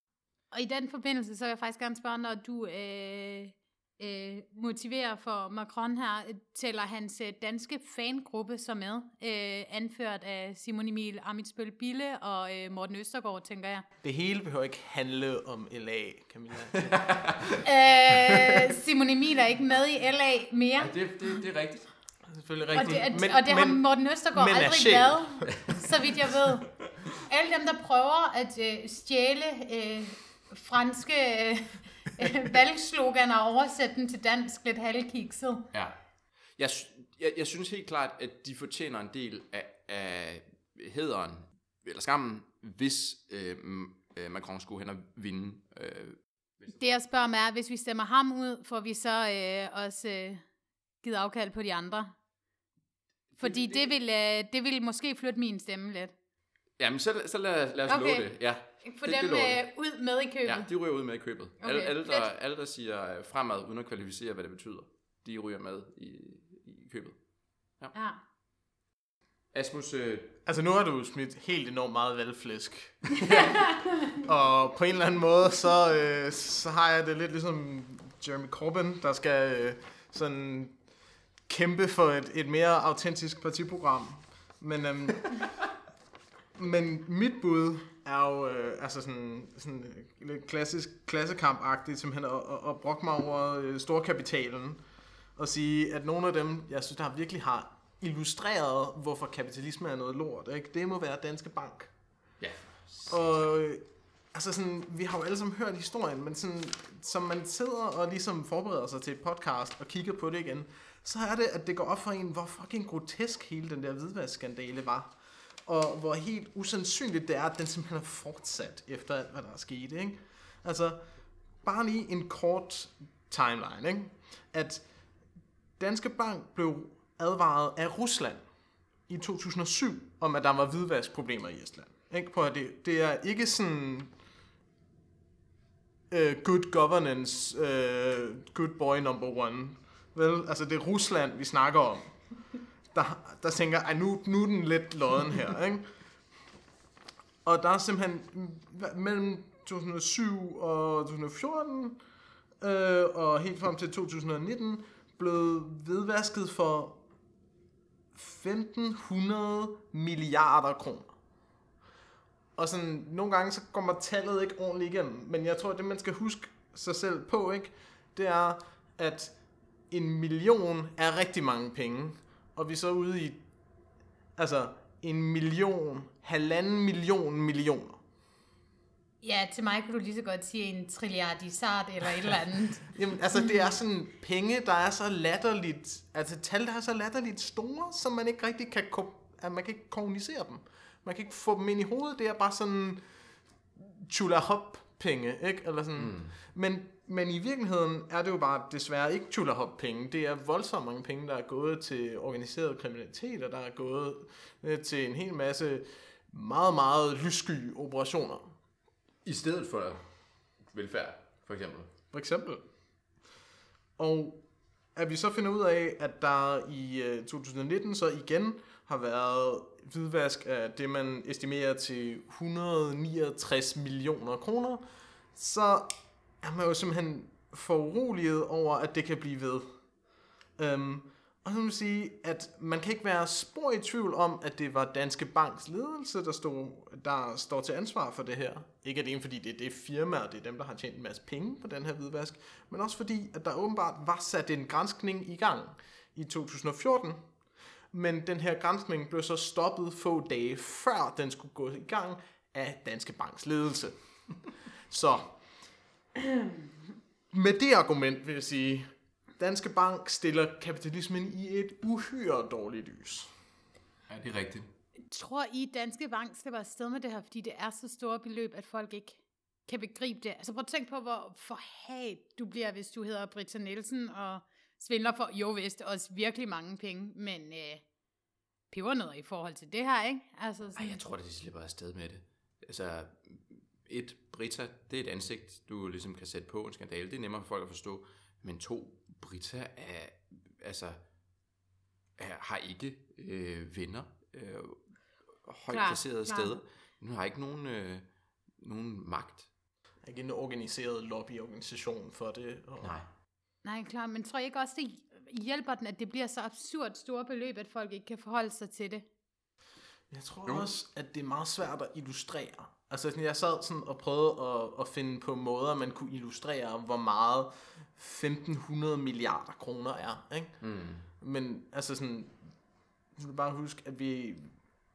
Og i den forbindelse, så vil jeg faktisk gerne spørge, når du øh, øh, motiverer for Macron her, øh, tæller hans øh, danske fangruppe så med, øh, anført af Simon Emil Amitsbøl Bille og øh, Morten Østergaard, tænker jeg. Det hele behøver ikke handle om LA, Camilla. øh, Simon Emil er ikke med i LA mere, Ja, det, det, det er rigtigt. Det er selvfølgelig og rigtigt. det, men, og det har Morten Østergaard men er aldrig sjæl. været, så vidt jeg ved. Alle dem, der prøver at øh, stjæle øh, franske øh, valgsloganer og oversætte dem til dansk lidt halvkikset. Ja. Jeg, jeg, jeg synes helt klart, at de fortjener en del af, af hederen, eller skammen, hvis øh, øh, Macron skulle hen og vinde. Øh, Det jeg spørger mig er, hvis vi stemmer ham ud, får vi så øh, også øh, givet afkald på de andre? Fordi det- det, vil, øh, det vil måske flytte min stemme lidt. jamen, så, så lad, lad os Okay. love det. Ja, Få Det- dem det øh, ud med i købet. ja, de ryger ud med i købet. Okay, alle, alle, der, alle, der siger fremad, uden at kvalificere, hvad det betyder, de ryger med i, i købet. ja. Asmus, øh, Altså nu har du smidt helt enormt meget valgflæsk. og på en eller anden måde, så, øh, så har jeg det lidt ligesom Jeremy Corbyn, der skal øh, sådan kæmpe for et, et mere autentisk partiprogram. Men, øhm, men mit bud er jo øh, altså sådan, sådan øh, lidt klassisk klassekamp-agtigt, simpelthen at, at, at brokke mig over øh, storkapitalen og sige, at nogle af dem, jeg synes, der virkelig har illustreret, hvorfor kapitalisme er noget lort, ikke? det må være Danske Bank. ja. Og øh, altså sådan, vi har jo alle sammen hørt historien, men sådan, som man sidder og ligesom forbereder sig til et podcast og kigger på det igen, så er det, at det går op for en, hvor fucking grotesk hele den der hvidvaskskandale var. Og hvor helt usandsynligt det er, at den simpelthen er fortsat efter alt, hvad der er sket. Ikke? Altså, bare lige en kort timeline. Ikke? At Danske Bank blev advaret af Rusland i 2007 om, at der var hvidvaskproblemer i Estland. Ikke? Prøv at det, det er ikke sådan uh, good governance, uh, good boy number one. Vel, altså det er Rusland, vi snakker om. Der, der tænker, at nu, nu er den lidt lodden her. Ikke? Og der er simpelthen, mellem 2007 og 2014, øh, og helt frem til 2019, blevet vedvasket for 1500 milliarder kroner. Og sådan, nogle gange så kommer tallet ikke ordentligt igennem, men jeg tror, at det man skal huske sig selv på, ikke, det er, at en million er rigtig mange penge, og vi er så ude i, altså, en million, halvanden million millioner. Ja, til mig kunne du lige så godt sige en trilliardisart eller et eller andet. Jamen, altså, det er sådan penge, der er så latterligt, altså tal, der er så latterligt store, som man ikke rigtig kan, at man kan ikke kommunicere dem. Man kan ikke få dem ind i hovedet, det er bare sådan chula hop penge, ikke? Eller sådan. Mm. Men, men i virkeligheden er det jo bare desværre ikke chula hop penge. Det er voldsomt mange penge, der er gået til organiseret kriminalitet, og der er gået øh, til en hel masse meget, meget lyssky operationer. I stedet for velfærd, for eksempel. For eksempel. Og at vi så finder ud af, at der i øh, 2019 så igen har været hvidvask af det, man estimerer til 169 millioner kroner, så er man jo simpelthen foruroliget over, at det kan blive ved. Øhm, og så vil sige, at man kan ikke være spor i tvivl om, at det var Danske Banks ledelse, der, stod, der står til ansvar for det her. Ikke alene fordi det er det firma, og det er dem, der har tjent en masse penge på den her hvidvask, men også fordi, at der åbenbart var sat en granskning i gang i 2014, men den her granskning blev så stoppet få dage før den skulle gå i gang af Danske Banks ledelse. Så med det argument vil jeg sige, Danske Bank stiller kapitalismen i et uhyre dårligt lys. Ja, det er rigtigt. Tror I, Danske Bank slipper afsted med det her, fordi det er så store beløb, at folk ikke kan begribe det? Altså prøv at tænke på, hvor forhat du bliver, hvis du hedder Britta Nielsen og svindler for, jo vist, også virkelig mange penge, men øh, pebernødder i forhold til det her, ikke? Altså sådan, Ej, jeg tror, at de slipper afsted med det. Altså, et, Brita, det er et ansigt, du ligesom kan sætte på en skandale. Det er nemmere for folk at forstå. Men to, Brita er, altså, er, har ikke øh, venner øh, højt Klar, placerede klar. steder. Nu har ikke nogen, øh, nogen magt. Ikke en organiseret lobbyorganisation for det. Og Nej. Nej, klar, men tror I ikke også, det hjælper den, at det bliver så absurd store beløb, at folk ikke kan forholde sig til det? Jeg tror jo. også, at det er meget svært at illustrere. Altså, sådan, jeg sad sådan og prøvede at, at finde på måder, man kunne illustrere, hvor meget 1500 milliarder kroner er. Ikke? Mm. Men altså sådan, du skal bare huske, at vi,